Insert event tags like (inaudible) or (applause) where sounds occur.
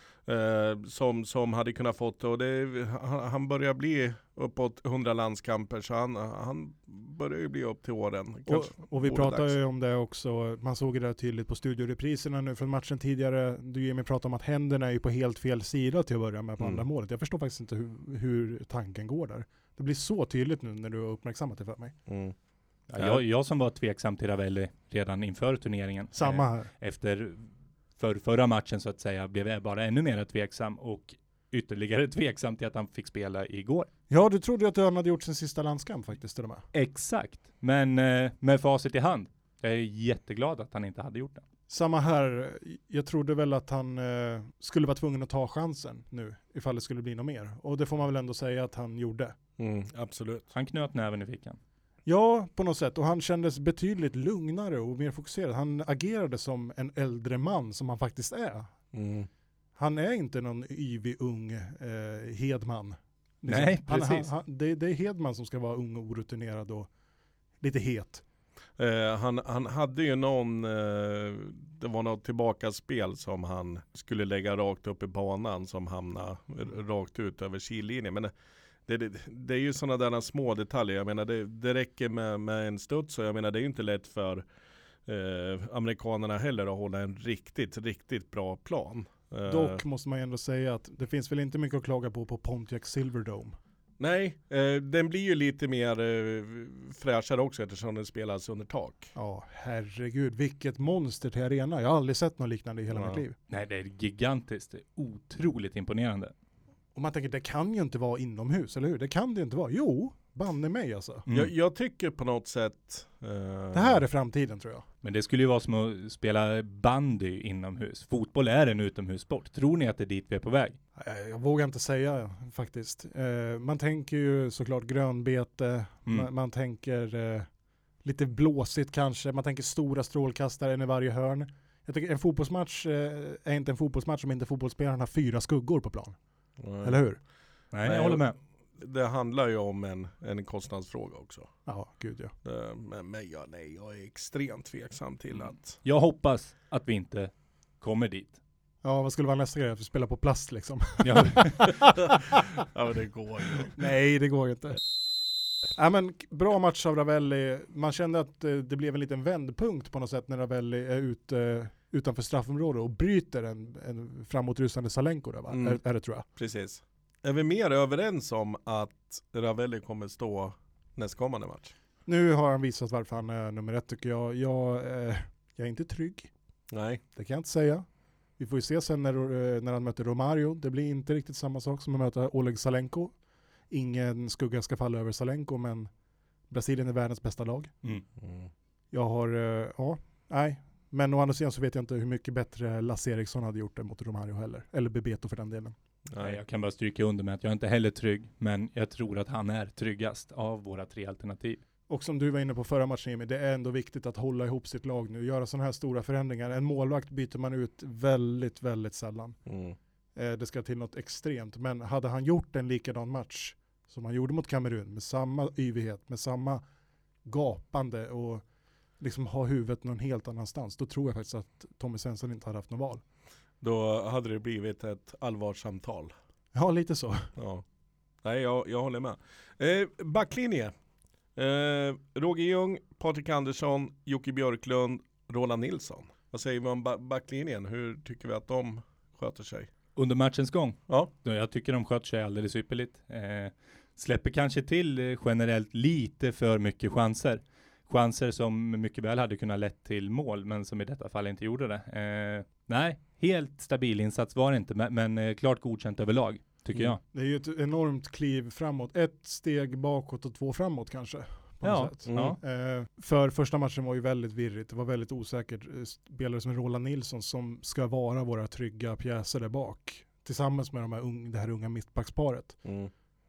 eh, som, som hade kunnat fått det. och det. Han, han börjar bli uppåt 100 landskamper så han, han börjar ju bli upp till åren. Och, Kanske. och vi vore pratade dags. ju om det också, man såg det där tydligt på studiorepriserna nu från matchen tidigare. Du Jimmy pratade om att händerna är ju på helt fel sida till att börja med på Mm. andra målet. Jag förstår faktiskt inte hur, hur tanken går där. Det blir så tydligt nu när du har uppmärksammat det för mig. Mm. Ja, jag, jag som var tveksam till Ravelli redan inför turneringen. Samma eh, här. Efter för, förra matchen så att säga blev jag bara ännu mer tveksam och ytterligare (laughs) tveksam till att han fick spela igår. Ja, du trodde ju att han hade gjort sin sista landskamp faktiskt till och med. Exakt. Men eh, med facit i hand. Jag är jätteglad att han inte hade gjort det. Samma här, jag trodde väl att han eh, skulle vara tvungen att ta chansen nu ifall det skulle bli något mer. Och det får man väl ändå säga att han gjorde. Mm, absolut. Han knöt näven i fickan. Ja, på något sätt. Och han kändes betydligt lugnare och mer fokuserad. Han agerade som en äldre man som han faktiskt är. Mm. Han är inte någon yvig ung eh, Hedman. Liksom. Nej, han, han, precis. han, det, det är Hedman som ska vara ung och orutinerad och lite het. Eh, han, han hade ju någon, eh, det var något tillbakaspel som han skulle lägga rakt upp i banan som hamnade r- rakt ut över killinjen. Men eh, det, det, det är ju sådana där små detaljer. Jag menar det, det räcker med, med en studs och jag menar det är ju inte lätt för eh, amerikanerna heller att hålla en riktigt, riktigt bra plan. Eh, Dock måste man ju ändå säga att det finns väl inte mycket att klaga på på Pontiac Silverdome. Nej, eh, den blir ju lite mer eh, fräschare också eftersom den spelas under tak. Ja, herregud, vilket monster till arena. Jag har aldrig sett något liknande i hela Ja. mitt liv. Nej, det är gigantiskt. Det är otroligt imponerande. Och man tänker, det kan ju inte vara inomhus, eller hur? Det kan det ju inte vara. Jo, banne mig alltså. Mm. Jag, jag tycker på något sätt... eh, Det här är framtiden tror jag. Men det skulle ju vara som att spela bandy inomhus. Fotboll är en utomhussport. Tror ni att det är dit vi är på väg? Eh, Jag vågar inte säga faktiskt. Eh, man tänker ju såklart grönbete, Mm. man, man tänker eh, lite blåsigt kanske, man tänker stora strålkastare en i varje hörn. Jag tycker en fotbollsmatch eh, är inte en fotbollsmatch om inte fotbollsspelaren har fyra skuggor på plan. eh, Eller hur? Nej, Nej, jag håller med. Det handlar ju om en, en kostnadsfråga också. Ja, gud ja. Eh, Men, men jag, nej, jag är extremt tveksam till att... Jag hoppas att vi inte kommer dit. Ja, vad skulle vara nästa grej? Att vi spelar på plast liksom. Jag, Ja, men det går ju. Nej, det går ju inte. Ja, men, k- bra match av Ravelli. Man kände att eh, det blev en liten vändpunkt på något sätt när Ravelli är ute eh, utanför straffområdet och bryter en, en framåtrusande Salenko. Där, va? Mm. Är, är det tror jag. Precis. Är vi mer överens om att Ravelli kommer stå nästkommande match? Nu har han visat varför han är nummer ett tycker jag. Jag, eh, jag är inte trygg, Nej. det kan jag inte säga. Vi får ju se sen när, eh, när han möter Romario. Det blir inte riktigt samma sak som att möta Oleg Salenko. Ingen skugga ska falla över Salenko, men Brasilien är världens bästa lag. (laughs) mm. Jag har, eh, ja, nej. Men å andra sidan så vet jag inte hur mycket bättre Lasse Eriksson hade gjort det mot Romario heller. Eller Bebeto för den delen. Nej, Nej. jag kan bara stryka under med att jag är inte heller trygg, men jag tror att han är tryggast av våra tre alternativ. Och som du var inne på förra matchen Jimmy, det är ändå viktigt att hålla ihop sitt lag nu. Göra sådana här stora förändringar. En målvakt byter man ut väldigt, väldigt sällan. Mm. Eh, det ska till något extremt. Men hade han gjort en likadan match som han gjorde mot Kamerun med samma yvighet, med samma gapande och liksom ha huvudet någon helt annanstans, då tror jag faktiskt att Tommy Svensson inte hade haft något val. Då hade det blivit ett allvarssamtal. Ja, lite så. Ja. Nej, jag, jag håller med. Eh, backlinje. Eh, Roger Ljung, Patrik Andersson, Jocke Björklund, Roland Nilsson. Vad säger vi om ba- backlinjen? Hur tycker vi att de sköter sig? Under matchens gång, Ja. då jag tycker de sköter sig alldeles ypperligt. Eh, släpper kanske till eh, generellt lite för mycket chanser. Chanser som mycket väl hade kunnat lett till mål, men som i detta fall inte gjorde det. Eh, nej, helt stabil insats var det inte, men, men eh, klart godkänt överlag, tycker Mm. jag. Det är ju ett enormt kliv framåt. Ett steg bakåt och två framåt kanske. På Ja, något sätt. Mm. ja. Eh, för första matchen var ju väldigt virrigt, det var väldigt osäkert. Eh, Spelare som Roland Nilsson som ska vara våra trygga pjäser där bak. Tillsammans med de här un- det här unga mittbacksparet. Mm.